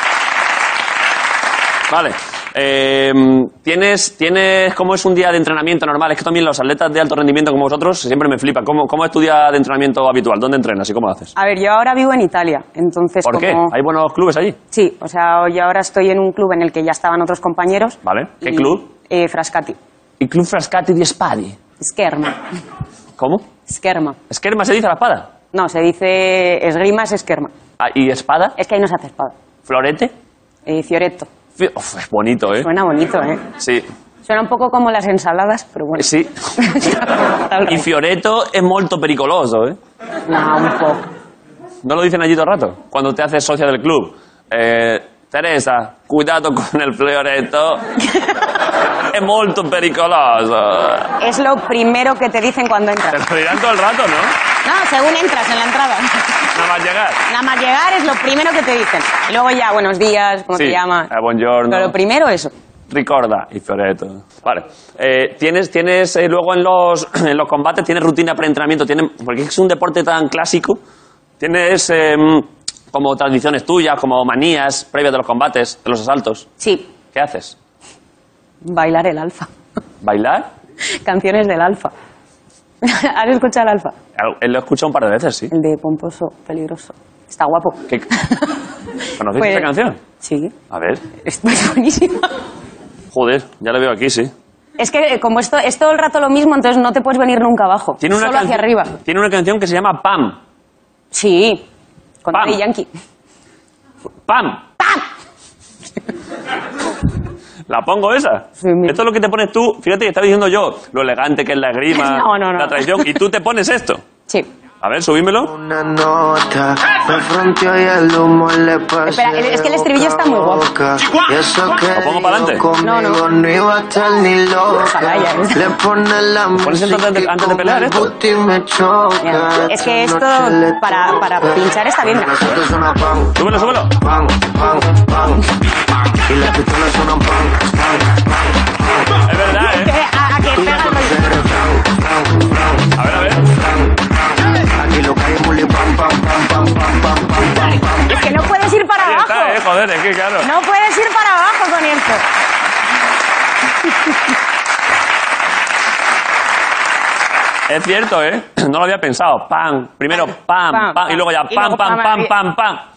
Vale. Eh, ¿tienes, ¿Tienes cómo es un día de entrenamiento normal? Es que también los atletas de alto rendimiento como vosotros siempre me flipan. ¿Cómo, cómo es tu día de entrenamiento habitual? ¿Dónde entrenas y cómo haces? A ver, yo ahora vivo en Italia, entonces ¿Por qué? como... ¿Hay buenos clubes allí? Sí, o sea, yo ahora estoy en un club en el que ya estaban otros compañeros. Vale. ¿Qué Y, club? Eh, Frascati. ¿Y Club Frascati di Spadi? Scherma. ¿Cómo? Scherma. ¿Esquerma se dice la espada? No, se dice esgrima es esquerma. Ah, ¿Y espada? Es que ahí no se hace espada. ¿Florete? Eh, fioretto. Fi- Uf, es bonito, ¿eh? Suena bonito, ¿eh? Sí. Suena un poco como las ensaladas, pero bueno. Sí. Está Y bien. Fioreto es molto pericoloso, ¿eh? no, un poco. ¿No lo dicen allí todo el rato? Cuando te haces socia del club. Eh, Teresa, cuidado con el fioretto. es molto pericoloso. Es lo primero que te dicen cuando Te entras. lo dirán todo el rato, ¿no? No, según entras en la entrada. Nada más llegar. Nada más llegar es lo primero que te dicen. Y luego ya, buenos días, ¿cómo Sí, te llamas? eh, buongiorno. Pero lo primero eso. Ricorda y Fioreto. Vale. Eh, ¿Tienes, tienes eh, luego en los, en los combates, tienes rutina preentrenamiento? ¿Tienes- Porque es un deporte tan clásico. ¿Tienes eh, como tradiciones tuyas, como manías previas de los combates, de los asaltos? Sí, ¿Qué haces? bailar el alfa. ¿Bailar? Canciones del alfa. ¿Has escuchado el alfa? Al- eh, Lo he escuchado un par de veces, sí. El de pomposo, peligroso. Está guapo. Pues, ¿Qué- ¿Conociste esa canción? Sí, A ver. es es buenísima. Joder, ya lo veo aquí, sí. Es que eh, como esto es todo el rato lo mismo, entonces no te puedes venir nunca abajo. Tiene una solo hacia canción- arriba. Tiene una canción que se llama Pam. Sí, con Pam. Daddy Yankee. ¡Pam! ¡Pam! ¿La pongo esa? Sí, mira. Esto es lo que te pones tú. Fíjate que estaba diciendo yo lo elegante que es la grima, No, no, no. la traición. Y tú te pones esto. Sí. A ver, subímelo. Una nota, me fronteó y el humo le pasó. Espera, el- es que el estribillo está muy guapo. Y eso que ¿Lo pongo para adelante? yo conmigo No, no. iba a estar ni loca. Ojalá ya ves. Le pone la pones música antes de- y antes de con pelear el esto? booty me choca. Mira, es que Esta esto noche le para- para toca. pinchar está bien. Las pistolas suenan pam, Súbelo, súbelo. pam, pam, pam. Y las pistolas suenan pam, pam, pam. Es verdad, ¿eh? Eh, A, a que Tú me pega el conoces, rollo. pam, pam, pam. A ver, a ver. Aquí lo cae mole, pam, pam, pam, pam, pam, pam, pam, pam. Es que no puedes ir para Ahí abajo. está, ¿eh? Joder, es que claro. No puedes ir para abajo con esto. Es cierto, ¿eh? No lo había pensado. Pam. Primero pam, pam. Pam, Y luego ya y luego pam, pam, pam, pam, y- pam, pam.